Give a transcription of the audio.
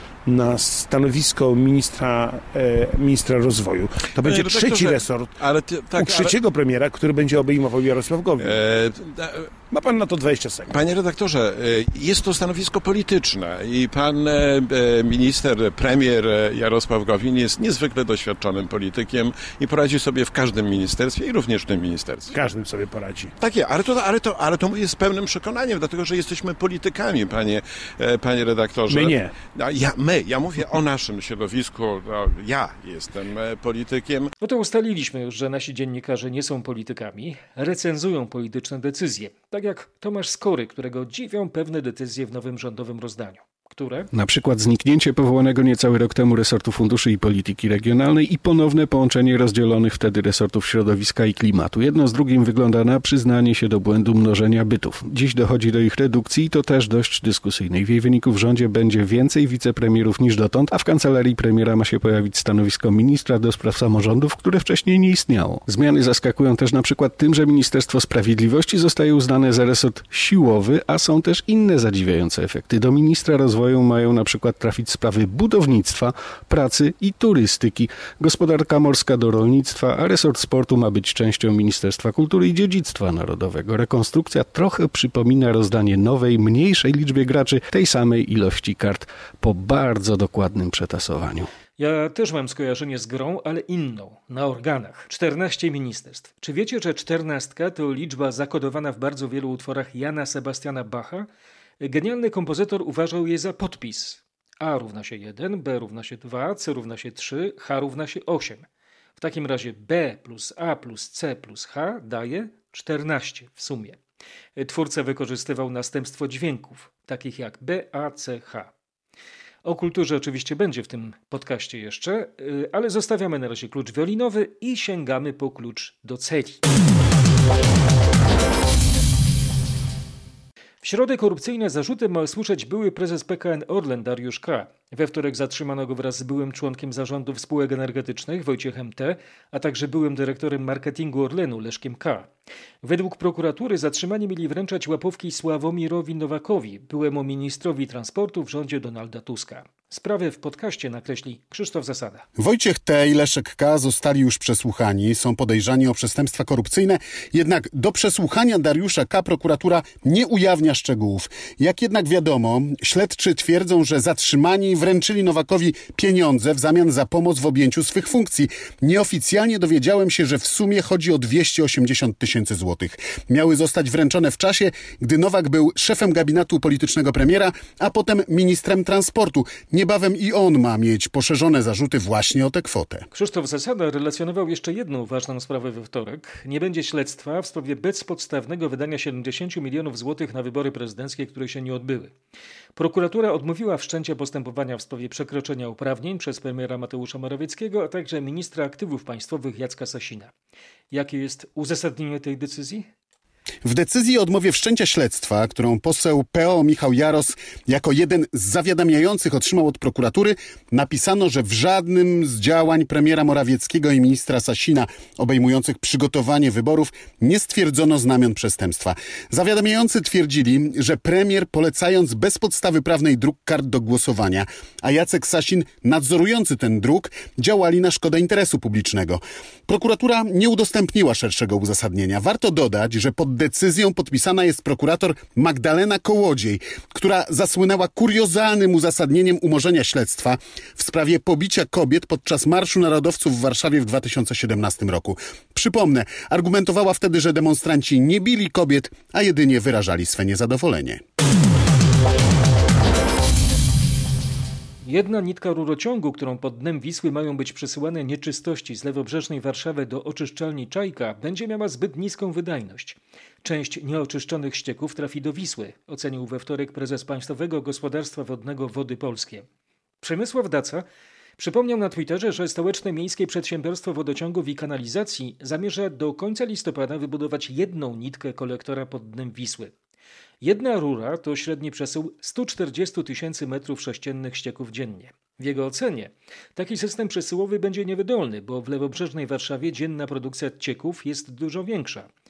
na stanowisko ministra, e, ministra rozwoju. To będzie Panie trzeci redaktorze, resort ale ty, tak, u trzeciego premiera, który będzie obejmował Jarosław Gowin. ale, e, Ma pan na to 20 sekund. Panie redaktorze, e, jest to stanowisko polityczne i pan e, e, minister, premier e, Jarosław Gowin jest niezwykle doświadczonym politykiem i poradzi sobie w każdym ministerstwie i również w tym ministerstwie. Każdym sobie poradzi. Takie, ale to, ale, to, ale to mówię z pełnym przekonaniem, dlatego że jesteśmy politykami, panie, e, panie redaktorze. My nie. Ja, my, ja mówię o naszym środowisku, no, ja jestem e, politykiem. No to ustaliliśmy już, że nasi dziennikarze nie są politykami, recenzują polityczne decyzje. Tak jak Tomasz Skory, którego dziwią pewne decyzje w nowym rządowym rozdaniu. Które? Na przykład zniknięcie powołanego niecały rok temu resortu funduszy i polityki regionalnej i ponowne połączenie rozdzielonych wtedy resortów środowiska i klimatu. Jedno z drugim wygląda na przyznanie się do błędu mnożenia bytów. Dziś dochodzi do ich redukcji i to też dość dyskusyjnej. W jej wyniku w rządzie będzie więcej wicepremierów niż dotąd, a w kancelarii premiera ma się pojawić stanowisko ministra do spraw samorządów, które wcześniej nie istniało. Zmiany zaskakują też na przykład tym, że Ministerstwo Sprawiedliwości zostaje uznane za resort siłowy, a są też inne zadziwiające efekty. Do ministra rozwoju mają na przykład trafić sprawy budownictwa, pracy i turystyki, gospodarka morska do rolnictwa, a resort sportu ma być częścią Ministerstwa Kultury i Dziedzictwa Narodowego. Rekonstrukcja trochę przypomina rozdanie nowej, mniejszej liczbie graczy tej samej ilości kart po bardzo dokładnym przetasowaniu. Ja też mam skojarzenie z grą, ale inną, na organach. 14 ministerstw. Czy wiecie, że czternastka to liczba zakodowana w bardzo wielu utworach Jana Sebastiana Bacha? Genialny kompozytor uważał je za podpis. A równa się 1, B równa się 2, C równa się 3, H równa się 8. W takim razie B plus A plus C plus H daje 14 w sumie. Twórca wykorzystywał następstwo dźwięków, takich jak B, A, C, H. O kulturze oczywiście będzie w tym podcaście jeszcze, yy, ale zostawiamy na razie klucz wiolinowy i sięgamy po klucz do celi. Środę korupcyjne zarzuty ma usłyszeć były prezes PKN Orlen Dariusz K. We wtorek zatrzymano go wraz z byłym członkiem zarządów spółek energetycznych Wojciechem T., a także byłym dyrektorem marketingu Orlenu Leszkiem K. Według prokuratury zatrzymani mieli wręczać łapówki Sławomirowi Nowakowi, byłemu ministrowi transportu w rządzie Donalda Tuska. Sprawę w podcaście nakreśli Krzysztof Zasada. Wojciech T. i Leszek K. zostali już przesłuchani, są podejrzani o przestępstwa korupcyjne, jednak do przesłuchania Dariusza K. prokuratura nie ujawnia szczegółów. Jak jednak wiadomo, śledczy twierdzą, że zatrzymani wręczyli Nowakowi pieniądze w zamian za pomoc w objęciu swych funkcji. Nieoficjalnie dowiedziałem się, że w sumie chodzi o 280 tysięcy złotych. Miały zostać wręczone w czasie, gdy Nowak był szefem gabinetu politycznego premiera, a potem ministrem transportu. Niebawem i on ma mieć poszerzone zarzuty właśnie o tę kwotę. Krzysztof Zasada relacjonował jeszcze jedną ważną sprawę we wtorek. Nie będzie śledztwa w sprawie bezpodstawnego wydania 70 milionów złotych na wybory prezydenckie, które się nie odbyły. Prokuratura odmówiła wszczęcia postępowania w sprawie przekroczenia uprawnień przez premiera Mateusza Morawieckiego, a także ministra aktywów państwowych Jacka Sasina. Jakie jest uzasadnienie tej decyzji? W decyzji o odmowie wszczęcia śledztwa, którą poseł PO Michał Jaros jako jeden z zawiadamiających otrzymał od prokuratury, napisano, że w żadnym z działań premiera Morawieckiego i ministra Sasina obejmujących przygotowanie wyborów nie stwierdzono znamion przestępstwa. Zawiadamiający twierdzili, że premier polecając bez podstawy prawnej druk kart do głosowania, a Jacek Sasin nadzorujący ten druk działali na szkodę interesu publicznego. Prokuratura nie udostępniła szerszego uzasadnienia. Warto dodać, że pod decyzją podpisana jest prokurator Magdalena Kołodziej, która zasłynęła kuriozalnym uzasadnieniem umorzenia śledztwa w sprawie pobicia kobiet podczas Marszu Narodowców w Warszawie w 2017 roku. Przypomnę, argumentowała wtedy, że demonstranci nie bili kobiet, a jedynie wyrażali swe niezadowolenie. Jedna nitka rurociągu, którą pod dnem Wisły mają być przesyłane nieczystości z lewobrzeżnej Warszawy do oczyszczalni Czajka, będzie miała zbyt niską wydajność. Część nieoczyszczonych ścieków trafi do Wisły, ocenił we wtorek prezes Państwowego Gospodarstwa Wodnego Wody Polskie. Przemysław Daca przypomniał na Twitterze, że stołeczne miejskie przedsiębiorstwo wodociągów i kanalizacji zamierza do końca listopada wybudować jedną nitkę kolektora pod dnem Wisły. Jedna rura to średni przesył 140 tysięcy metrów sześciennych ścieków dziennie. W jego ocenie taki system przesyłowy będzie niewydolny, bo w lewobrzeżnej Warszawie dzienna produkcja cieków jest dużo większa.